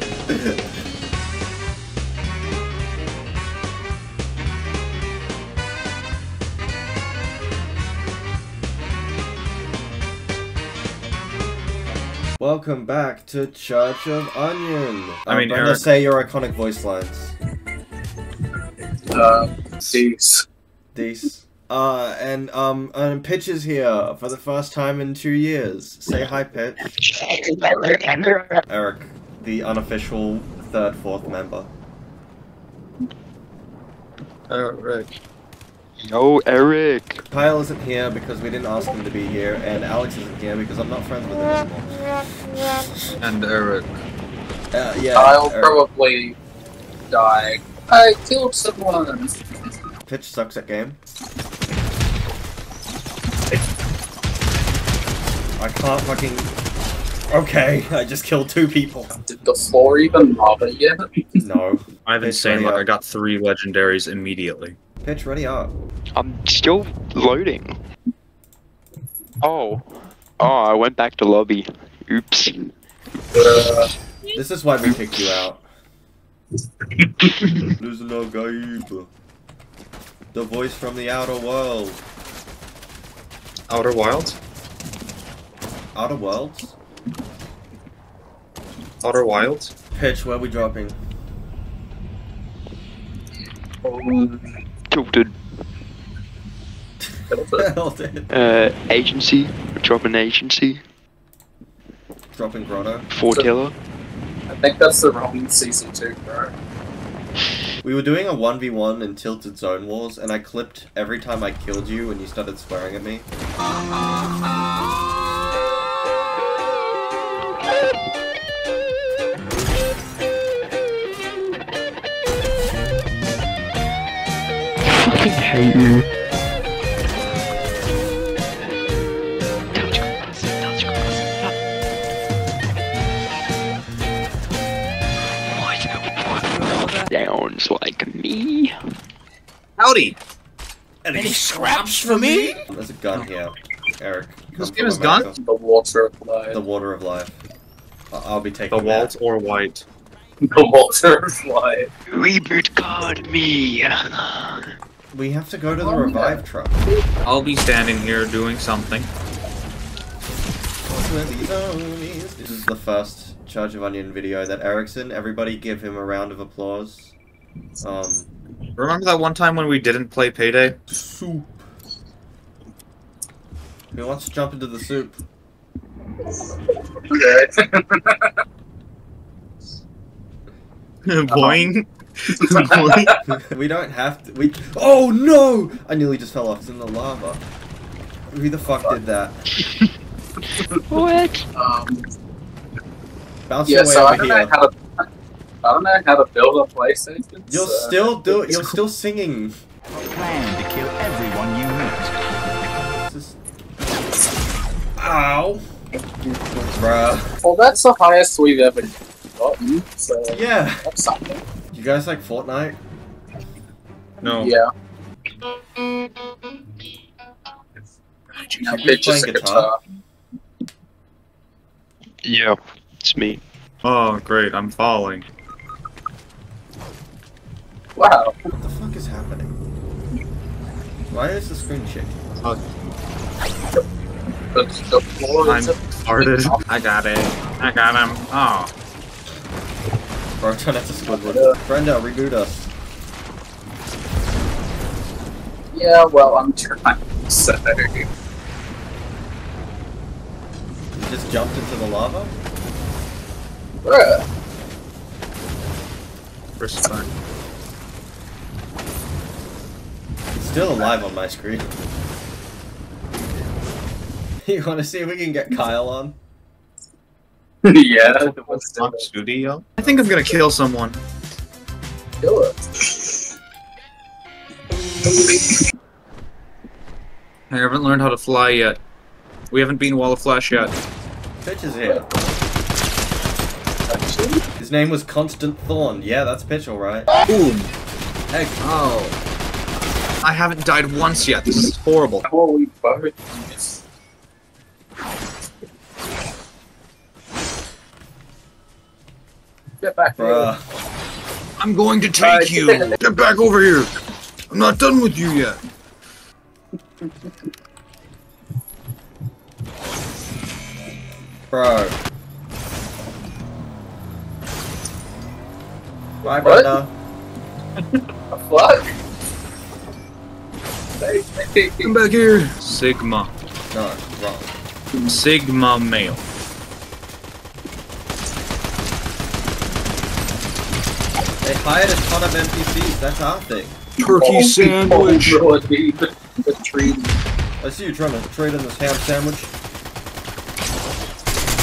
Welcome back to Church of Onion. I mean, I'm gonna Eric- say your iconic voice lines. Uh, cease. These. Uh, and um, and Pitch is here for the first time in two years. Say hi, Pitch. Eric, the unofficial third, fourth member. Eric. Yo, Eric. Kyle isn't here because we didn't ask him to be here, and Alex isn't here because I'm not friends with him anymore. And Eric. Uh, yeah, I'll Eric. probably die. I killed someone. Pitch sucks at game. I can't fucking. Okay, I just killed two people. Did the floor even lava yet? No. I've Pitch, insane ready luck. up. I got three legendaries immediately. Pitch, ready up. I'm still loading. Oh. Oh, I went back to lobby. Oops. Uh, This is why we kicked you out. There's no Gaib. The voice from the outer world. Outer Wilds? Outer worlds? Outer Wilds? Pitch, where we dropping? Tilted. Held it. Uh, agency. Drop an agency. Dropping Grotto. Fortilla. I think that's the wrong season two, bro. We were doing a 1v1 in Tilted Zone Wars, and I clipped every time I killed you and you started swearing at me. Fucking hate you. Sounds like me. Howdy! Any scraps for me? There's a gun here. Eric. This game is gun? The water of life. The water of life. I- I'll be taking The that. Walt or White? The water of life. Reboot card me. We have to go to the revive truck. I'll be standing here doing something. This is the first Church of Onion video that Eric's in. Everybody give him a round of applause. Um, Remember that one time when we didn't play Payday? soup. Who wants to jump into the soup? Okay. Boing! Boing! we don't have to. We. Oh no! I nearly just fell off. It's in the lava. Who the fuck did that? What? um, Bounce yeah, your way so I don't know how to. I don't know how to build a PlayStation. You're so- still do. You're still singing. Plan to kill everyone you meet. This Ow! Bruh. Well, that's the highest we've ever gotten. So Yeah. that's something. You guys like Fortnite? No. Yeah. Should Now we pitch is play a guitar? guitar. Yeah, it's me. Oh, great, I'm falling. Wow. What the fuck is happening? Why is the screen shaking? The, the floor I'm is a farted. I got it. I got him. Oh. Bro, turn it to Squidward. Brenda, reboot us. Yeah, well, I'm trying. So, You just jumped into the lava? bruh. First time. It's still alive on my screen. you wanna see if we can get Kyle on? Yeah, let's do Fuck it. studio? I think I'm gonna kill someone. Do it. I haven't learned how to fly yet. We haven't been Wall of Flash yet. Pitch is here. Actually, His name was Constant Thorn. Yeah, that's Pitch, alright. Boom! Heck, Oh. I haven't died once yet. This is horrible. how are Get back here. Bruh. I'm going to take Alright, you. Get back over here. I'm not done with you yet. Bro. Bye, What? brother. The fuck? Hey, hey, Come back here. Sigma. No, wrong. Sigma male. They hired a ton of NPCs. That's our thing. Turkey oh, sandwich. Oh, bro, the, the tree. I see you trying to trade in this ham sandwich.